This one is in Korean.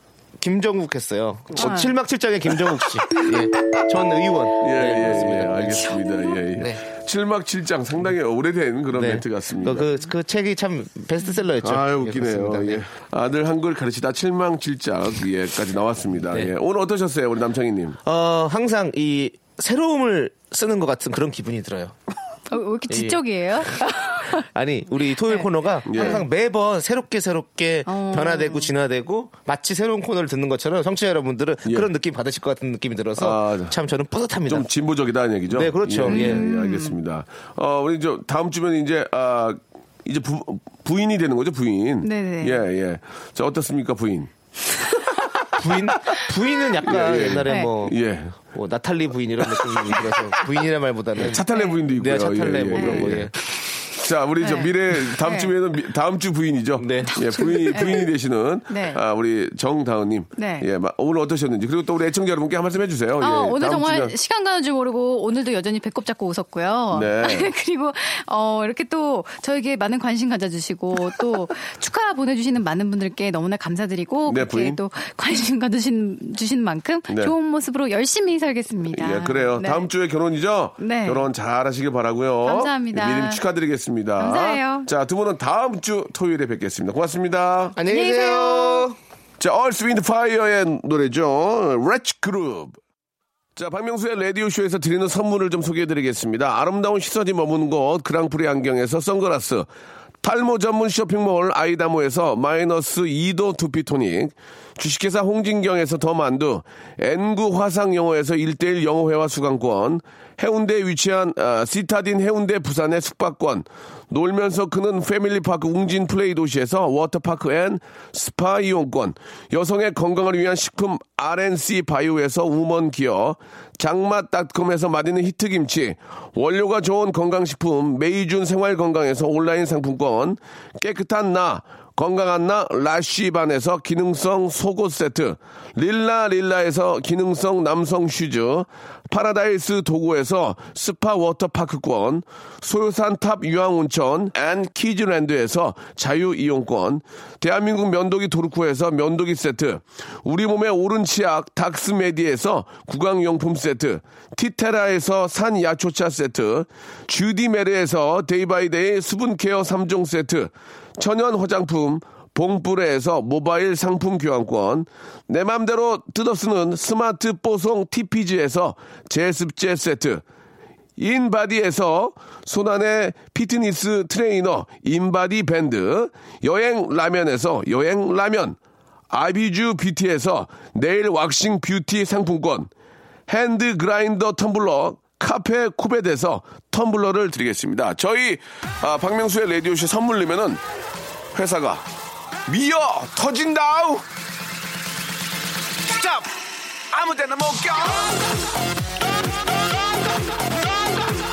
김정국 했어요. 아. 어, 칠막 칠장의 김정국 씨. 예. 전 의원. 예, 네, 예, 그렇습니다. 예, 알겠습니다. 예, 예. 네. 칠막 칠장 상당히 오래된 그런 네. 멘트 같습니다. 그, 그, 그 책이 참 베스트셀러였죠. 아 예, 웃기네요. 그렇습니다. 예. 아들 한글 가르치다 칠망칠작 예까지 나왔습니다. 네. 예. 오늘 어떠셨어요, 우리 남창희님? 어, 항상 이 새로움을 쓰는 것 같은 그런 기분이 들어요. 어, 왜 이렇게 지적이에요? 아니, 우리 토요일 코너가 예. 항상 매번 새롭게 새롭게 네. 어. 변화되고 진화되고 마치 새로운 코너를 듣는 것처럼 청취자 여러분들은 예. 그런 느낌 받으실 것 같은 느낌이 들어서 아, 참 저는 뿌듯합니다. 좀 진보적이다는 얘기죠? 네, 그렇죠. 예, 예, 예. 예, 알겠습니다. 어, 우리 저 다음 주면 이제 아 이제 부, 부인이 되는 거죠, 부인. 네네. 예, 예. 자 어떻습니까, 부인? 부인, 부인은 약간 예, 예. 옛날에 네. 뭐 예. 뭐 나탈리 부인 이런 느낌이 들어서 부인이란 말보다는 네, 차탈레 부인도 있고요. 네, 차탈레 예, 뭐 예, 그런 거 예. 예. 자, 우리 저 네. 미래 다음 네. 주에는 미- 다음 주 부인이죠. 네. 예, 부인이 부인이 되시는 네. 아, 우리 정다은님. 네. 예, 마- 오늘 어떠셨는지 그리고 또 우리 애청자 여러분께 한 말씀 해주세요. 아, 예, 오늘 다음 정말 주면- 시간 가는 줄 모르고 오늘도 여전히 배꼽 잡고 웃었고요. 네. 그리고 어, 이렇게 또 저에게 많은 관심 가져주시고 또 축하 보내주시는 많은 분들께 너무나 감사드리고 네, 그렇게 부인. 또 관심 가져주신 주신 만큼 네. 좋은 모습으로 열심히 살겠습니다. 예, 그래요. 네. 다음 주에 결혼이죠? 네. 결혼 잘 하시길 바라고요. 감사합니다. 예, 미리 축하드리겠습니다. 감사해요. 자, 두 분은 다음 주 토요일에 뵙겠습니다. 고맙습니다. 안녕히 계세요. 자, Earth, Wind, Fire의 노래죠. Wretch Group. 자, 박명수의 라디오쇼에서 드리는 선물을 좀 소개해드리겠습니다. 아름다운 시선이 머무는 곳, 그랑프리 안경에서 선글라스. 탈모 전문 쇼핑몰 아이다모에서 마이너스 2도 두피토닉. 주식회사 홍진경에서 더 만두. N구 화상영어에서 1대1 영어회화 수강권. 해운대에 위치한 아, 시타딘 해운대 부산의 숙박권. 놀면서 크는 패밀리파크 웅진 플레이 도시에서 워터파크 앤 스파 이용권. 여성의 건강을 위한 식품 RNC 바이오에서 우먼 기어, 장맛닷컴에서 맛있는 히트김치, 원료가 좋은 건강식품 메이준 생활건강에서 온라인 상품권, 깨끗한 나, 건강한 나 라쉬반에서 기능성 속옷 세트, 릴라 릴라에서 기능성 남성 슈즈, 파라다이스 도구에서 스파 워터파크권, 소요산 탑 유황온천 앤 키즈랜드에서 자유이용권, 대한민국 면도기 도르코에서 면도기 세트, 우리 몸의 오른 치약 닥스메디에서 구강용품 세트, 티테라에서 산 야초차 세트, 주디메르에서 데이바이데이 수분케어 3종 세트, 천연 화장품 봉뿌레에서 모바일 상품 교환권, 내 맘대로 뜯어쓰는 스마트 뽀송 TPG에서 제습제 세트, 인바디에서 손안의 피트니스 트레이너 인바디 밴드, 여행 라면에서 여행 라면, 아비주 뷰티에서 네일 왁싱 뷰티 상품권, 핸드 그라인더 텀블러 카페 쿠벳에서 텀블러를 드리겠습니다. 저희 아, 박명수의 라디오쇼 선물리면은 회사가 미어 터진다우. 스탑 아무데나 못 껴.